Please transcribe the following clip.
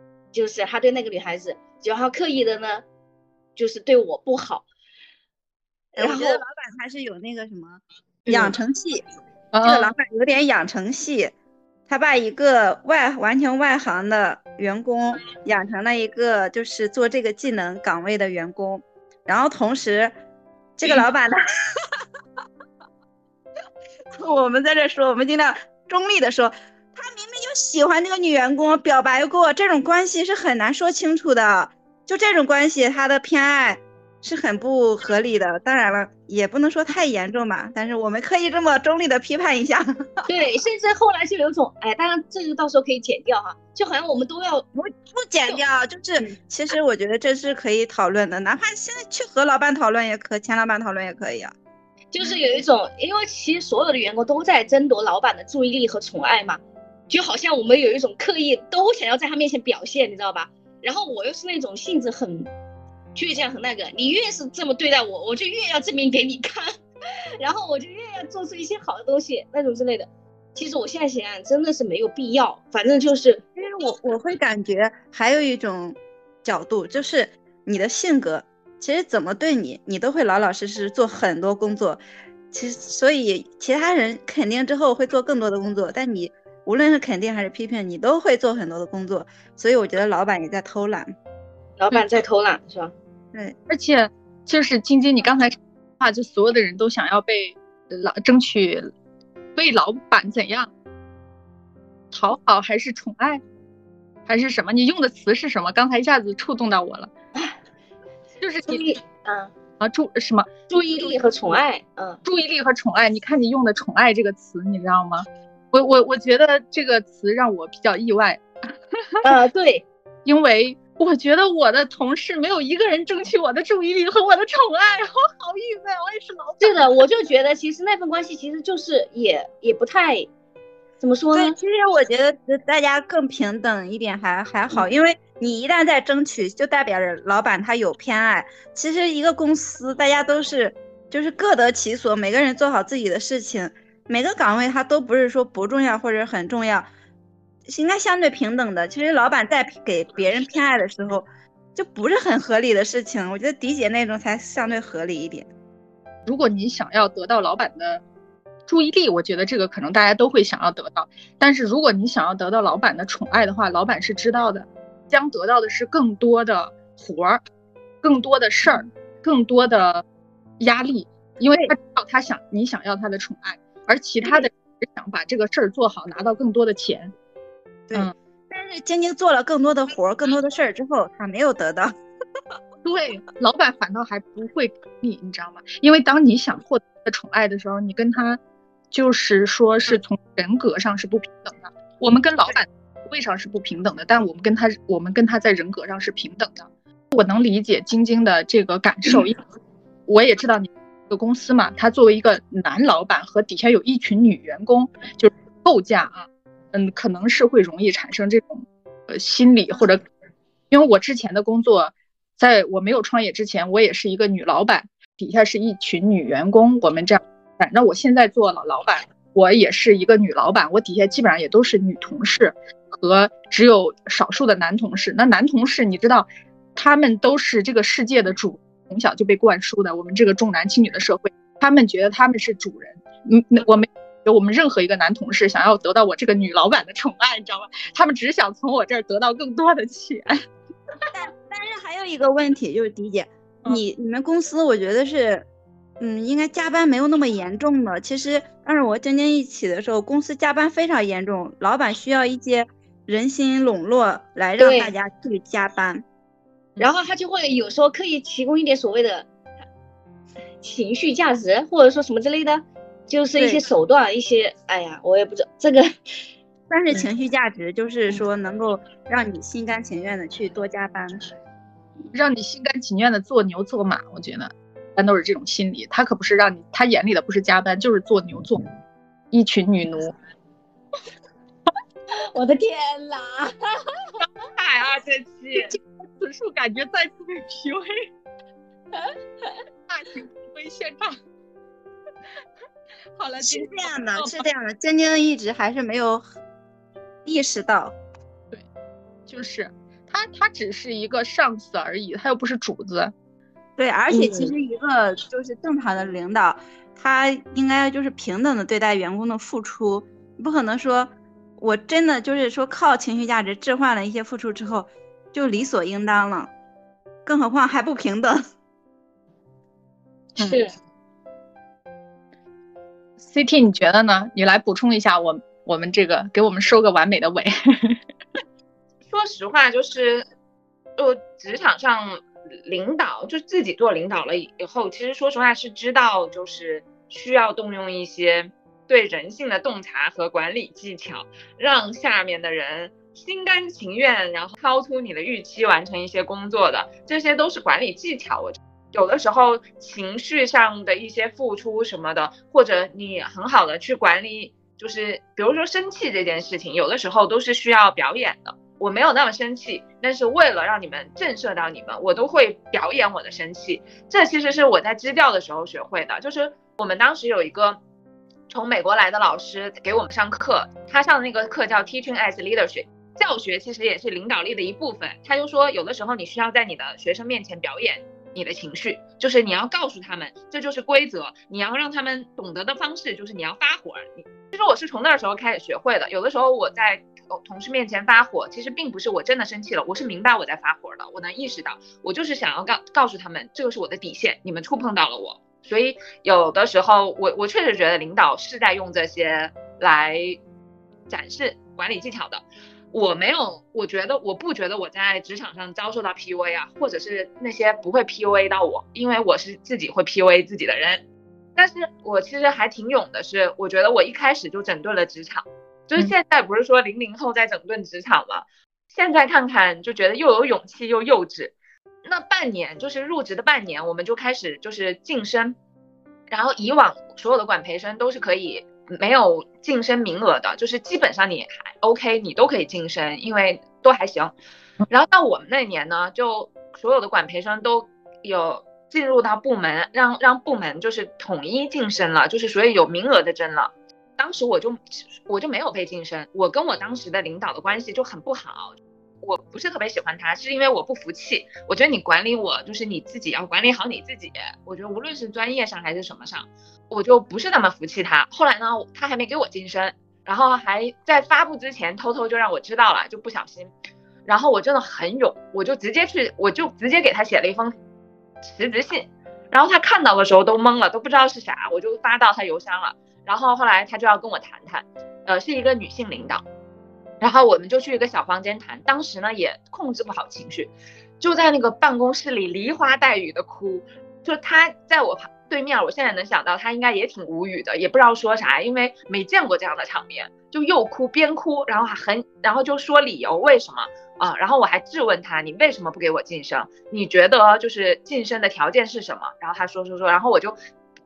就是他对那个女孩子，然后刻意的呢，就是对我不好。然后老板他是有那个什么养成系，这个老板有点养成系，他把一个外完全外行的员工养成了一个就是做这个技能岗位的员工，然后同时。这个老板呢？我们在这说，我们尽量中立的说，他明明就喜欢那个女员工，表白过，这种关系是很难说清楚的。就这种关系，他的偏爱是很不合理的。当然了，也不能说太严重吧，但是我们可以这么中立的批判一下。对，甚至后来就有种，哎，当然这个到时候可以剪掉哈，就好像我们都要不不剪掉，就是其实我觉得这是可以讨论的，哪怕现在去和老板讨论也可，前老板讨论也可以啊。就是有一种，因为其实所有的员工都在争夺老板的注意力和宠爱嘛，就好像我们有一种刻意都想要在他面前表现，你知道吧？然后我又是那种性子很倔强、很那个，你越是这么对待我，我就越要证明给你看，然后我就越要做出一些好的东西那种之类的。其实我现在想想，真的是没有必要。反正就是，因为我我会感觉还有一种角度，就是你的性格。其实怎么对你，你都会老老实实做很多工作。其实，所以其他人肯定之后会做更多的工作，但你无论是肯定还是批评，你都会做很多的工作。所以我觉得老板也在偷懒，老板在偷懒是吧？对，而且就是晶晶，你刚才话就所有的人都想要被老争取被老板怎样讨好，还是宠爱，还是什么？你用的词是什么？刚才一下子触动到我了。就是注意，嗯啊，注什么？注意力和宠爱，嗯，注意力和宠爱。你看你用的“宠爱”这个词，你知道吗？我我我觉得这个词让我比较意外。呃，对，因为我觉得我的同事没有一个人争取我的注意力和我的宠爱，我好郁闷。我也是老板。对的，我就觉得其实那份关系其实就是也也不太。怎么说呢？对其实我觉得大家更平等一点还还好，因为你一旦在争取，就代表着老板他有偏爱。其实一个公司大家都是就是各得其所，每个人做好自己的事情，每个岗位它都不是说不重要或者很重要，应该相对平等的。其实老板在给别人偏爱的时候，就不是很合理的事情。我觉得迪姐那种才相对合理一点。如果你想要得到老板的。注意力，我觉得这个可能大家都会想要得到，但是如果你想要得到老板的宠爱的话，老板是知道的，将得到的是更多的活儿，更多的事儿，更多的压力，因为他知道他想你想要他的宠爱，而其他的想把这个事儿做好，拿到更多的钱。对，但是晶晶做了更多的活儿，更多的事儿之后，他没有得到。对，老板反倒还不会你，你知道吗？因为当你想获得宠爱的时候，你跟他。就是说，是从人格上是不平等的。我们跟老板位上是不平等的，但我们跟他，我们跟他在人格上是平等的。我能理解晶晶的这个感受，因为我也知道你这个公司嘛，他作为一个男老板和底下有一群女员工，就是构架啊，嗯，可能是会容易产生这种呃心理或者，因为我之前的工作，在我没有创业之前，我也是一个女老板，底下是一群女员工，我们这样。那我现在做了老板，我也是一个女老板，我底下基本上也都是女同事和只有少数的男同事。那男同事你知道，他们都是这个世界的主，从小就被灌输的。我们这个重男轻女的社会，他们觉得他们是主人。嗯，那我没有我们任何一个男同事想要得到我这个女老板的宠爱，你知道吗？他们只想从我这儿得到更多的钱。但但是还有一个问题就是，迪姐，你你们公司我觉得是。嗯，应该加班没有那么严重的。其实当时我晶晶一起的时候，公司加班非常严重，老板需要一些人心笼络来让大家去加班，然后他就会有时候刻意提供一点所谓的情绪价值，或者说什么之类的，就是一些手段，一些哎呀，我也不知道这个，但是情绪价值就是说能够让你心甘情愿的去多加班，让你心甘情愿的做牛做马，我觉得。般都是这种心理，他可不是让你，他眼里的不是加班，就是做牛做。一群女奴。我的天哪！哎啊，这期此处感觉再次被 PUA，大型 PUA 现场。好了，是这样的，是这样的，晶晶一直还是没有意识到，对，就是他，他只是一个上司而已，他又不是主子。对，而且其实一个就是正常的领导，他应该就是平等的对待员工的付出，不可能说我真的就是说靠情绪价值置换了一些付出之后，就理所应当了，更何况还不平等。是，CT 你觉得呢？你来补充一下，我我们这个给我们收个完美的尾。说实话，就是就职场上。领导就自己做领导了以后，其实说实话是知道，就是需要动用一些对人性的洞察和管理技巧，让下面的人心甘情愿，然后超出你的预期完成一些工作的，这些都是管理技巧。我有的时候情绪上的一些付出什么的，或者你很好的去管理，就是比如说生气这件事情，有的时候都是需要表演的。我没有那么生气，但是为了让你们震慑到你们，我都会表演我的生气。这其实是我在支教的时候学会的，就是我们当时有一个从美国来的老师给我们上课，他上的那个课叫 Teaching as Leadership，教学其实也是领导力的一部分。他就说，有的时候你需要在你的学生面前表演你的情绪，就是你要告诉他们这就是规则，你要让他们懂得的方式就是你要发火。其实我是从那时候开始学会的，有的时候我在。同事面前发火，其实并不是我真的生气了，我是明白我在发火的，我能意识到，我就是想要告告诉他们，这个是我的底线，你们触碰到了我，所以有的时候我我确实觉得领导是在用这些来展示管理技巧的，我没有，我觉得我不觉得我在职场上遭受到 PUA 啊，或者是那些不会 PUA 到我，因为我是自己会 PUA 自己的人，但是我其实还挺勇的，是我觉得我一开始就整顿了职场。就是现在不是说零零后在整顿职场吗？现在看看就觉得又有勇气又幼稚。那半年就是入职的半年，我们就开始就是晋升，然后以往所有的管培生都是可以没有晋升名额的，就是基本上你还 OK，你都可以晋升，因为都还行。然后到我们那年呢，就所有的管培生都有进入到部门，让让部门就是统一晋升了，就是所以有名额的争了。当时我就我就没有被晋升，我跟我当时的领导的关系就很不好，我不是特别喜欢他，是因为我不服气，我觉得你管理我就是你自己要管理好你自己，我觉得无论是专业上还是什么上，我就不是那么服气他。后来呢，他还没给我晋升，然后还在发布之前偷偷就让我知道了，就不小心，然后我真的很勇，我就直接去，我就直接给他写了一封辞职信，然后他看到的时候都懵了，都不知道是啥，我就发到他邮箱了。然后后来他就要跟我谈谈，呃，是一个女性领导，然后我们就去一个小房间谈。当时呢也控制不好情绪，就在那个办公室里梨花带雨的哭。就他在我旁对面，我现在能想到他应该也挺无语的，也不知道说啥，因为没见过这样的场面，就又哭边哭，然后还很，然后就说理由为什么啊？然后我还质问他，你为什么不给我晋升？你觉得就是晋升的条件是什么？然后他说说说，然后我就。